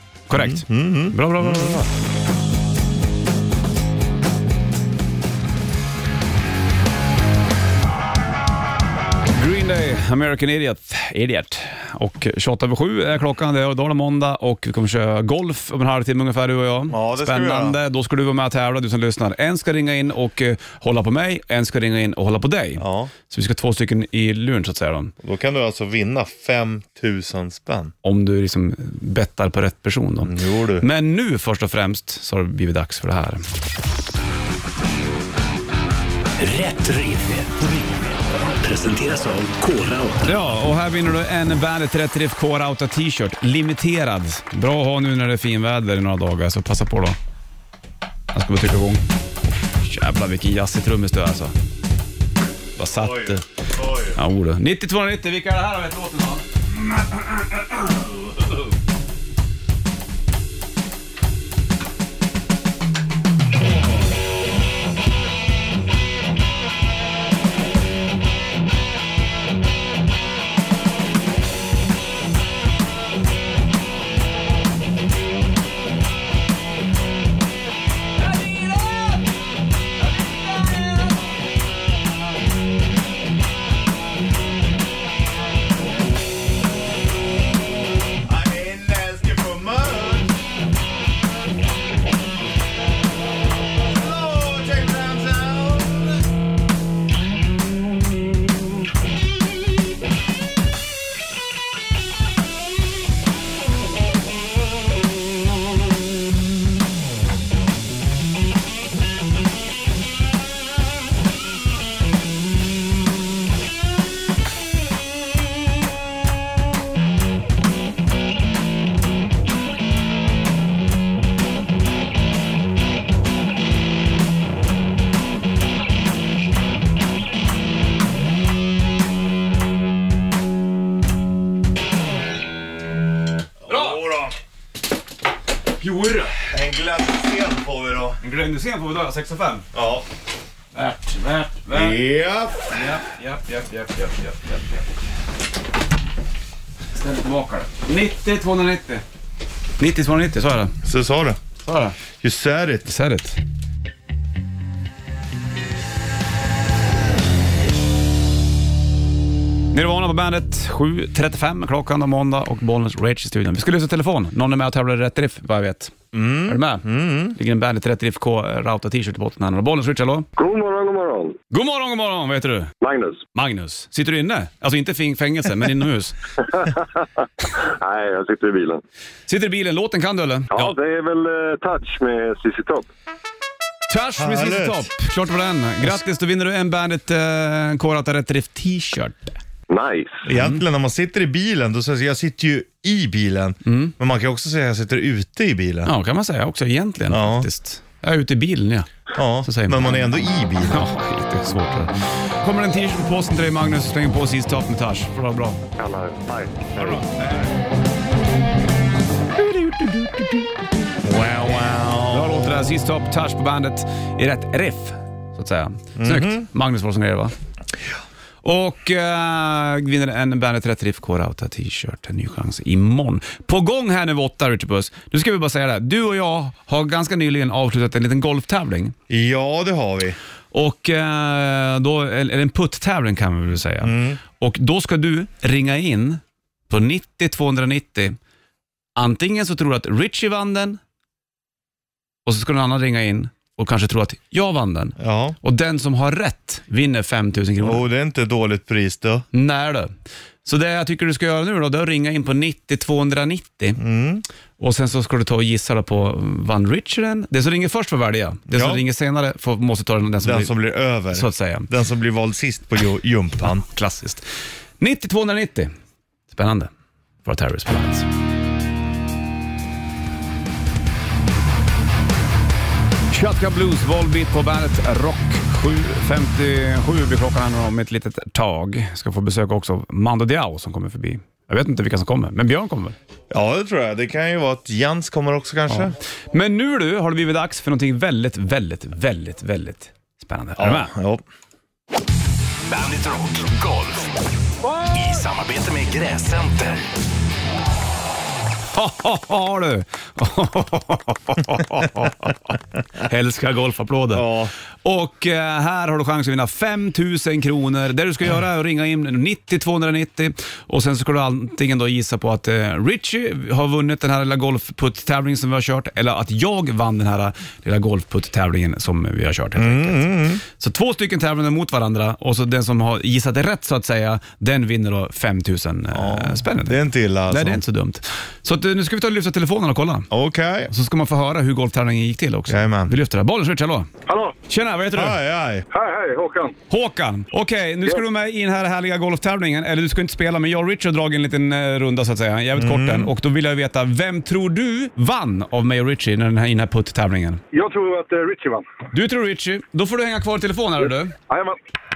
Korrekt? Mm, Bra, bra, bra. bra, bra. Mm. Green Day, American Idiot, Idiot. Och 28 över 7 är klockan, det är idag är det måndag och vi kommer köra golf om en halvtimme ungefär du och jag. Ja, det ska vi Spännande, då ska du vara med och tävla du som lyssnar. En ska ringa in och eh, hålla på mig, en ska ringa in och hålla på dig. Ja. Så vi ska ha två stycken i luren så att säga. Då. Då kan du alltså vinna 5000 spänn. Om du liksom bettar på rätt person. Då. Jo, du. Men nu först och främst så har det blivit dags för det här. Rätt riff. Presenteras av Kora Auto. Ja, och här vinner du en Bandet Rätt Riff Core Auta t-shirt. Limiterad. Bra att ha nu när det är finväder i några dagar, så passa på då. Jag ska bara trycka igång. Jävlar vilken jazzig trummis du är alltså. Vad satt du? Ja, o, du. 9290, vilka är det här då? Vet låten då? Jodå! En glädjescen får vi då. En Glenn får vi dra 6 5. Ja. Värt, värt, värt. Japp. Japp, japp, japp, japp, japp, japp, japp, japp. Ställ tillbaka det. 90 290. 90 290, sa jag det? Så sa du. Sa jag det? You said it. Said it. Nirvana på bandet. 7.35 klockan och måndag och Bollnäs Rage i studion. Vi ska lyssna på telefon. Någon är med och tävlar i Rätt Riff, vad jag vet. Är du med? Mm. ligger en Bandet Rätt Riff K eh, Rauta t-shirt i botten här. Bollnäs Rage, hallå? God morgon, god morgon. God morgon, god morgon, vad heter du? Magnus. Magnus. Sitter du inne? Alltså inte i fängelse, men inomhus. Nej, jag sitter i bilen. Sitter i bilen. Låten kan du eller? Ja, det är väl eh, Touch med Cissi Topp. Tvärs med Cissi Härligt. Topp. Klart var den. Grattis, då vinner du en Bandet eh, K Rauta Rätt Riff t-shirt. Nice. Mm. Egentligen när man sitter i bilen, då säger jag, jag sitter ju i bilen. Mm. Men man kan också säga jag sitter ute i bilen. Ja, kan man säga också egentligen Ja. faktiskt. Jag är ute i bilen ja. Ja, Så säger man. men man är ändå i bilen. Ja, lite svårt det där. Kommer en t-shirt på posten till dig Magnus, släng på sist top med Tash. Bra, bra. Kallar Park. Wow, wow. Bra låt det där. Sist top, Tash på bandet i rätt riff, så att säga. Snyggt. Magnus var som grejer va? Och eh, vinner en Bandet Rätt Riff Core Outa t-shirt. En ny chans imorgon. På gång här nu vid åtta, Richard Puss. Nu ska vi bara säga det. här. Du och jag har ganska nyligen avslutat en liten golftävling. Ja, det har vi. Och eh, då, eller en putttävling kan man väl säga. Och då ska du ringa in på 90 290. Antingen så tror du att Richie vann den och så ska någon annan ringa in och kanske tro att jag vann den. Ja. Och den som har rätt vinner 5000 kronor. Och det är inte ett dåligt pris då. Nej du. Så det jag tycker du ska göra nu då, det är att ringa in på 90 290 och sen så ska du ta och gissa då på vann Richie den? Den som ringer först får välja. Den Ja. som ringer senare får, måste ta den som, Den blir- som blir över. Mm. så att säga. Den som blir vald sist på ju- jumpan. Klassiskt. 90-290. Spännande. Våra Terrorist på bandet. Shotgun Blues, Volbeat på bandet Rock. 7.57 blir klockan här om ett litet tag. Ska få besöka också Mando Diao som kommer förbi. Jag vet inte vilka som kommer, men Björn kommer väl? Ja, det tror jag. Det kan ju vara att Jans kommer också kanske. Ja, Men nu du, har det blivit dags för någonting väldigt, väldigt, väldigt, väldigt spännande. Är du med? ja. Bandit Rock Golf. I samarbete med Gräscenter. Ha, ha, ha du! Älskar golfapplåder. Ja. Och eh, här har du chans att vinna 5 000 kronor. Det du ska göra är att ringa in 90 290 och sen så ska du antingen då gissa på att eh, Richie har vunnit den här lilla golfputt-tävlingen som vi har kört eller att jag vann den här lilla golfputt-tävlingen som vi har kört helt Mm, enkelt. Så två stycken tävlingar mot varandra och så den som har gissat rätt så att säga, den vinner då 5 000 eh, spänn. Det är inte illa alltså. Nej, det är inte så dumt. Så att, eh, nu ska vi ta och lyfta telefonen och kolla. Okej. Så ska man få höra hur golftävlingen gick till också. Jajamän. Vi lyfter det. Bollen switch, hallå? Hallå! Tjena, vad heter du? Aj, aj. Hej, hej, Håkan! Håkan. Okej, nu ska du med i den här härliga golftävlingen. Eller du ska inte spela, men jag och Richard har dragit en liten eh, runda så att säga. Jävligt Mm. kort den. Och då vill jag veta, vem tror du vann av mig och Richie när den här, i den här putt-tävlingen? Jag tror att eh, Richie vann. Du tror Richie. Då får du hänga kvar i telefonen här du. Jajamän.